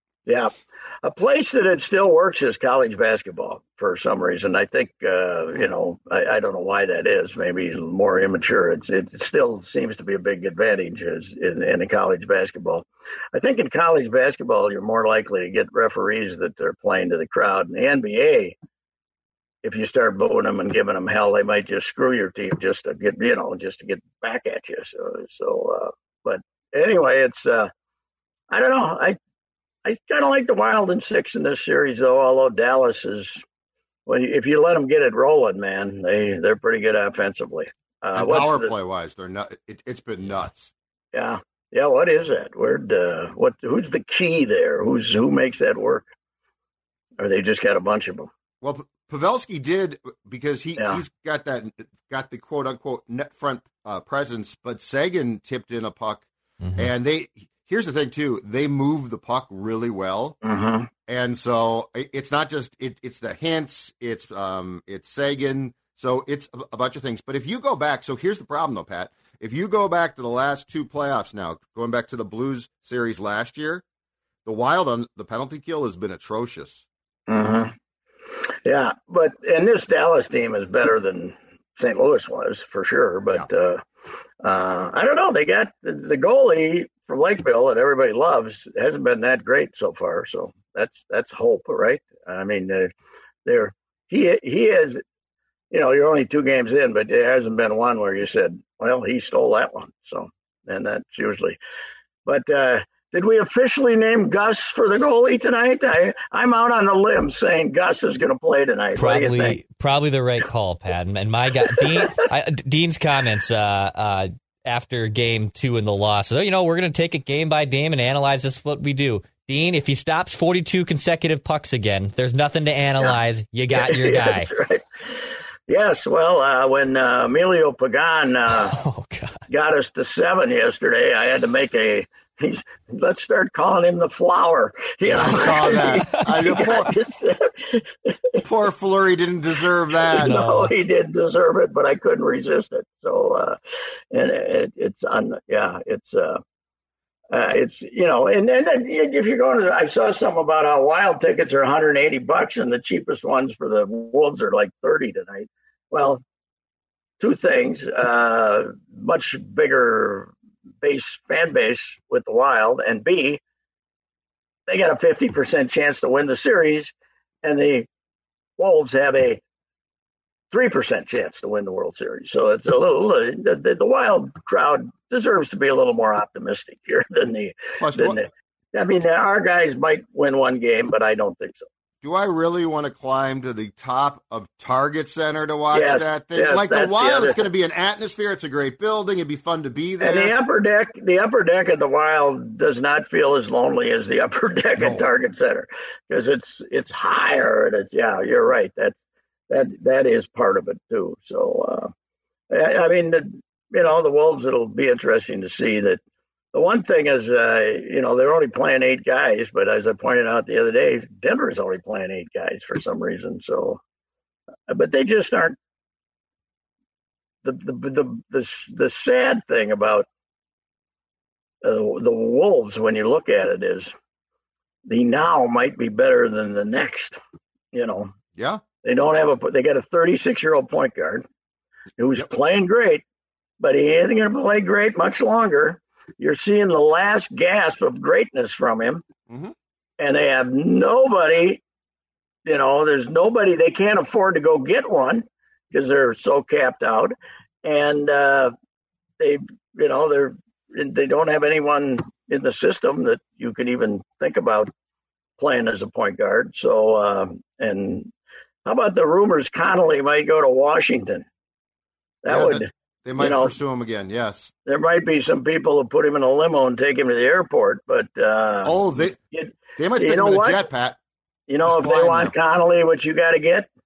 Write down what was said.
Yeah. A place that it still works is college basketball for some reason. I think, uh, you know, I, I, don't know why that is. Maybe more immature. It's, it still seems to be a big advantage as in, in college basketball. I think in college basketball, you're more likely to get referees that they're playing to the crowd. In the NBA, if you start booing them and giving them hell, they might just screw your team just to get, you know, just to get back at you. So, so, uh, but anyway, it's, uh, I don't know. I, I kind of like the Wild and six in this series, though. Although Dallas is, well, if you let them get it rolling, man, they they're pretty good offensively. Uh, power the, play wise, they're not. It, has been nuts. Yeah, yeah. What is that? Where uh, what? Who's the key there? Who's who makes that work? Or they just got a bunch of them? Well, Pavelski did because he yeah. he's got that got the quote unquote net front uh, presence, but Seguin tipped in a puck, mm-hmm. and they here's the thing too they move the puck really well mm-hmm. and so it's not just it, it's the Hintz it's um it's seguin so it's a bunch of things but if you go back so here's the problem though pat if you go back to the last two playoffs now going back to the blues series last year the wild on the penalty kill has been atrocious mm-hmm. yeah but and this dallas team is better than st louis was for sure but yeah. uh uh, I don't know. They got the, the goalie from Lakeville that everybody loves hasn't been that great so far. So that's that's hope, right? I mean, uh, there he he has, you know, you're only two games in, but there hasn't been one where you said, well, he stole that one. So and that's usually, but. uh did we officially name Gus for the goalie tonight? I, I'm out on a limb saying Gus is going to play tonight. Probably, probably the right call, Pat. And my guy, Dean, I, Dean's comments uh, uh, after game two in the loss. So, you know, we're going to take it game by game and analyze this. What we do. Dean, if he stops 42 consecutive pucks again, there's nothing to analyze. Yeah. You got your guy. right. Yes, well, uh, when uh, Emilio Pagan uh, oh, got us to seven yesterday, I had to make a. He's, let's start calling him the flower. You know? I saw that. I, poor, poor Fleury didn't deserve that. No. no. he didn't deserve it, but I couldn't resist it. So, uh, and it, it's on. Yeah, it's. Uh, uh, it's you know, and, and then if you're going to, I saw something about how wild tickets are 180 bucks, and the cheapest ones for the Wolves are like 30 tonight. Well, two things: uh, much bigger base fan base with the Wild, and B, they got a 50% chance to win the series, and the Wolves have a three percent chance to win the World Series. So it's a little the, the, the, Wild crowd deserves to be a little more optimistic here than the. Plus, than the I mean, our guys might win one game, but I don't think so. Do I really want to climb to the top of Target Center to watch Yes, that thing? yes, like the that's the Wild, it's going to be an atmosphere. It's a great building. It'd be fun to be there. And the upper deck, the upper deck of the Wild does not feel as lonely as the upper deck No. at Target Center because it's it's higher and it's yeah, you're right. That that that is part of it too. So uh, I, I mean, the, you know, the Wolves. It'll be interesting to see that. The one thing is, uh, you know, they're only playing eight guys, but as I pointed out the other day, Denver is only playing eight guys for some reason. So, but they just aren't the the the the, the sad thing about uh, the Wolves when you look at it is the now might be better than the next. You know, yeah. they don't have a they got a 36 year old point guard who's playing great, but he isn't going to play great much longer. You're seeing the last gasp of greatness from him, Mhm. and they have nobody. You know, there's nobody. They can't afford to go get one because they're so capped out, and uh, they, you know, they're they don't have anyone in the system that you can even think about playing as a point guard. So, um, and how about the rumors Connelly might go to Washington? That Yeah, would They might know- pursue him again. Yes. there might be some people who put him in a limo and take him to the airport, but uh, Oh, they you, they might you stick him in a jet, Pat. you know, if they want now. Connelly, what you got to get